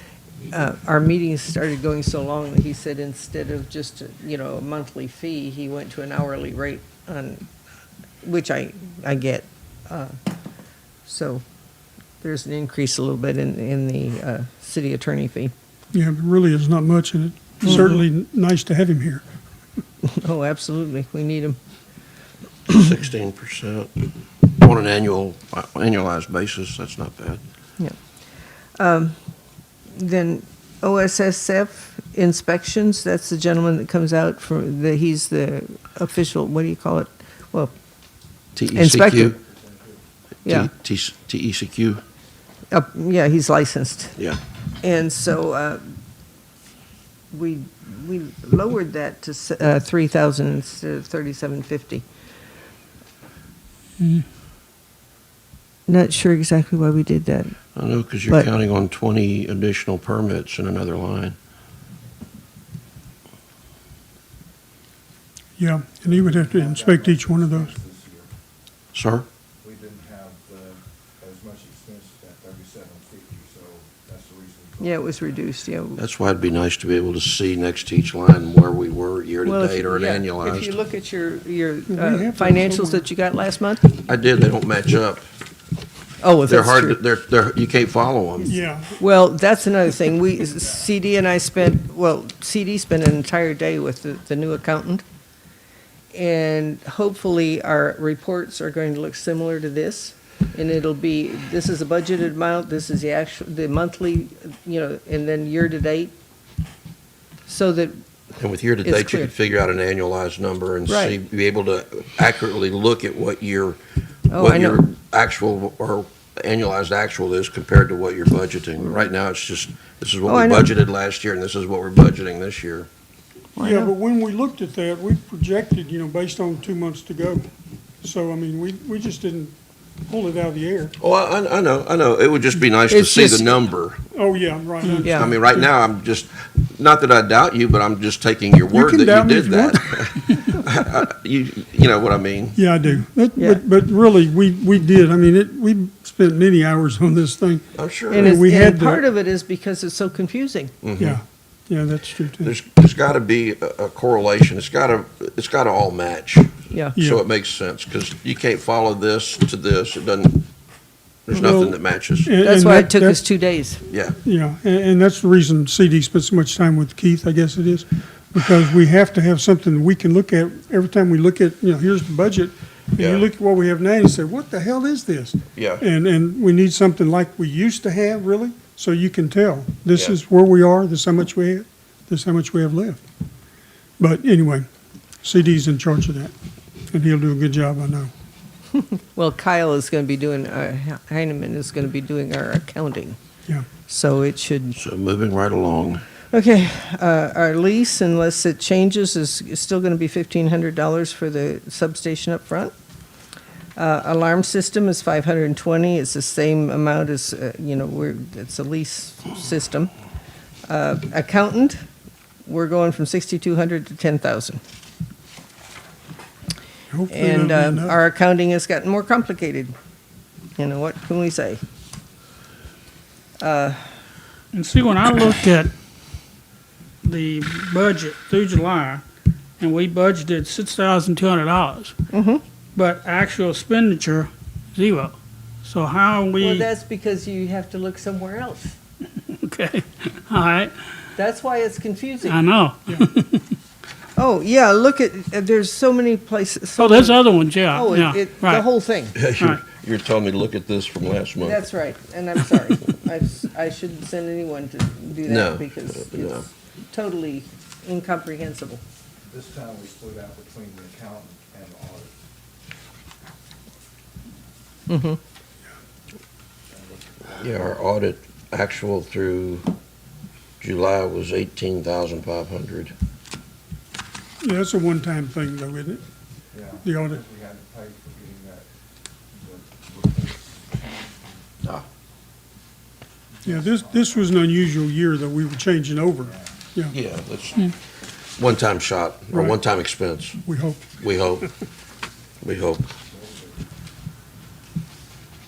uh, our meetings started going so long that he said instead of just, you know, a monthly fee, he went to an hourly rate on, which I, I get. Uh, So there's an increase a little bit in, in the uh, city attorney fee. Yeah, but really, there's not much, and it's certainly n- nice to have him here. Oh, absolutely, we need him. Sixteen percent on an annual, annualized basis, that's not bad. Yeah. Um, Then OSSF inspections, that's the gentleman that comes out for, the, he's the official, what do you call it? Well, Inspector. TECQ? yeah, E T- E T- TECQ, uh, yeah, he's licensed. yeah. And so uh, we, we lowered that to s- uh, 3,000 instead of 3,750. Hmm. Not sure exactly why we did that. I know, because you're But- counting on twenty additional permits in another line. Yeah, and he would have to inspect each one of those. This year, Sir, We didn't have uh, as much expense at thirty-seven fifty, so that's the reason. Yeah, it was reduced, yeah. that's why it'd be nice to be able to see next to each line where we were Well, if- year-to-date or an yeah, If you annualized. look at your, your uh, Well, we have them financials somewhere. that you got last month, I did, they don't match up. oh, well, They're that's hard, to- true. they're, they're, you can't follow them. Yeah, Well, that's another thing. We, CD and I spent, well, CD spent an entire day with the, the new accountant. And hopefully our reports are going to look similar to this. And it'll be, this is a budgeted amount, this is the actual, the monthly, you know, and then year-to-date. So that, And with year-to-date, you clear. could figure out an annualized number and see, Right. be able to accurately look at what your oh, I what know. your actual or annualized actual is compared to what you're budgeting. Right now, it's just, this is what Oh, I we know. budgeted last year, and this is what we're budgeting this year. Why yeah, not? but when we looked at that, we projected, you know, based on two months to go. So, I mean, we, we just didn't pull it out of the air. Oh, I, I- I know, I know. It would just be nice to It's see just- the number. Oh, yeah, right. I Mm-hmm. Yeah. I understand. mean, right now, I'm just, not that I doubt you, but I'm just taking your word can doubt that me you if did you want. that. You, you know what I mean? Yeah, I do. That- Yeah. But, but really, we, we did. I mean, it, we spent many hours on this thing. Uh, I'm sure. And it's, we had and the- part of it is because it's so confusing. Yeah, yeah, that's true too. There's, there's got to be a a correlation. It's got to, it's got to all match. Yeah. Yeah. So it makes sense, because you can't follow this to this. It doesn't, there's nothing Well, that matches. And- That's and why that- it took that- us two days. Yeah. Yeah, and, and that's the reason CD spent so much time with Keith, I guess it is, because we have to have something that we can look at every time we look at, you know, here's the budget. And Yeah. you look at what we have now, and you say, what the hell is this? Yeah. And, and we need something like we used to have, really, so you can tell, this Yeah. is where we are, this is how much we have, this is how much we have left. But anyway, CD's in charge of that, and he'll do a good job, I know. Well, Kyle is going to be doing, uh, Heineman is going to be doing our accounting, Yeah, so it should. So moving right along, Okay, uh, our lease, unless it changes, is is still going to be fifteen hundred dollars for the substation up front. Uh, alarm system is five hundred and twenty, it's the same amount as, uh, you know, we're, it's a lease system. Uh, accountant, we're going from sixty-two hundred to ten thousand. hopefully that'll And be um, enough. our accounting has gotten more complicated. You know, what can we say? And see, when I looked at the budget through July, and we budgeted six thousand two hundred dollars. Mm-hmm. But actual expenditure, zero. So how are Well, we, that's because you have to look somewhere else. okay, all right, That's why it's confusing. I know. Oh, yeah, look at, uh, there's so many places. so Oh, there's many- other ones, yeah, Oh, yeah, it- it, the right. whole thing. you're, you're telling me to look at this from last month. That's right, and I'm sorry. I've s- I shouldn't send anyone to do No, that because no. it's totally incomprehensible. This time we split out between the accountant and the audit. Yeah, our audit actual through July was eighteen thousand five hundred. Yeah, that's a one-time thing though, isn't it? Yeah. The audit. We had to pay for getting that, the reports. Yeah, this, this was an unusual year that we were changing over, Yeah, that's one-time shot, or Hmm. Right. one-time expense, we hope. we hope, we hope.